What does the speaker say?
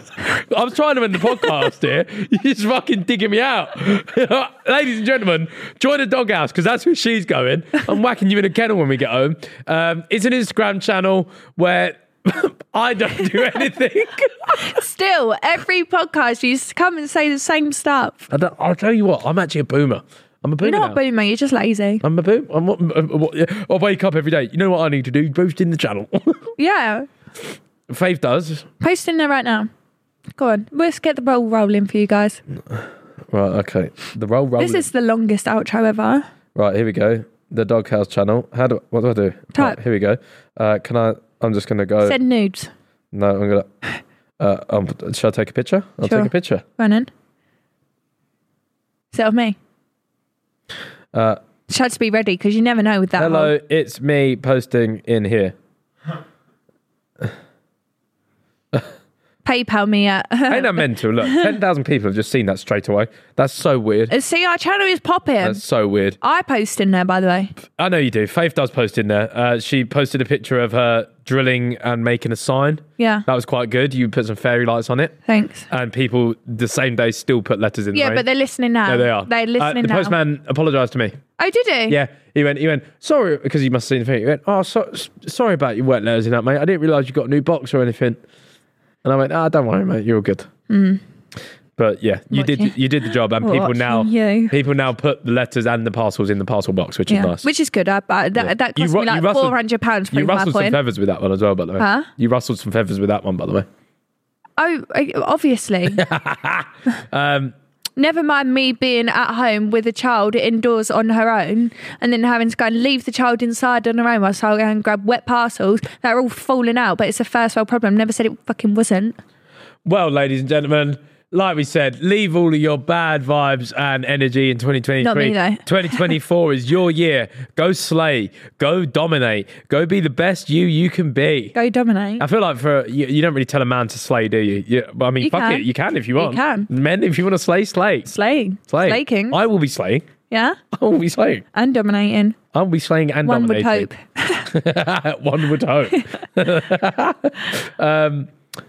I was trying to end the podcast here. You're just fucking digging me out. Ladies and gentlemen, join the doghouse because that's where she's going. I'm whacking you in a kennel when we get home. Um, it's an Instagram channel where I don't do anything. Still, every podcast you s- come and say the same stuff. I don't, I'll tell you what, I'm actually a boomer. I'm a boomer. You're not a now. boomer. You're just lazy. I'm a boom. I'm what, uh, what, yeah. I wake up every day. You know what I need to do? Boost in the channel. Yeah. Faith does. Post in there right now. Go on. Let's get the ball rolling for you guys. Right, okay. The roll roll. This is the longest outro ever. Right, here we go. The Doghouse channel. How do what do I do? Type. Right, here we go. Uh, can I? I'm just gonna go. Send nudes. no, I'm gonna. Uh, um, shall I take a picture? I'll Sure. take a picture. Ronan. Is it of me? Uh, Just had to be ready because you never know with that. Hello, whole- it's me posting in here. PayPal me uh, at. Ain't that mental? Look, ten thousand people have just seen that straight away. That's so weird. See, our channel is popping. That's so weird. I post in there, by the way. I know you do. Faith does post in there. Uh, she posted a picture of her drilling and making a sign. Yeah. That was quite good. You put some fairy lights on it, Thanks. and people the same day still put letters in. the Yeah, rain. but they're listening now. No, they are. They're listening Uh, the now. postman apologised to me. Oh, did he? Yeah, he went. He went. Sorry, because he must have seen the thing. He went. Oh, so, s- sorry about your wet letters in that, mate. I didn't realise you got a new box or anything. And I went. Ah, don't worry, mate. You're all good. Mm-hmm. But yeah, you Watching. did. You did the job, and people Watching now you. people now put the letters and the parcels in the parcel box, which Yeah. is nice. Which is good. I, I, that, Yeah. that You cost ru- me you like rustled- four hundred pounds for You my rustled some point. feathers with that one as well, by the way. Huh? You rustled some feathers with that one, by the way. Oh, I- obviously. Um, Never mind me being at home with a child indoors on her own and then having to go and leave the child inside on her own whilst I go and grab wet parcels that are all falling out, but it's a first world problem. Never said it fucking wasn't. Well, ladies and gentlemen, like we said, leave all of your bad vibes and energy in 2023. Not me, though. 2024 is your year. Go slay, go dominate, go be the best you you can be. Go dominate. I feel like for you, you don't really tell a man to slay, do you? you but I mean, You fuck can. it, you can if you You want. can. men, if you want to slay, slay, Slaying. slay. Slaking. I will be slaying. yeah? I will be slaying. And dominating. I will be slaying and One would dominating. hope. One would hope. um,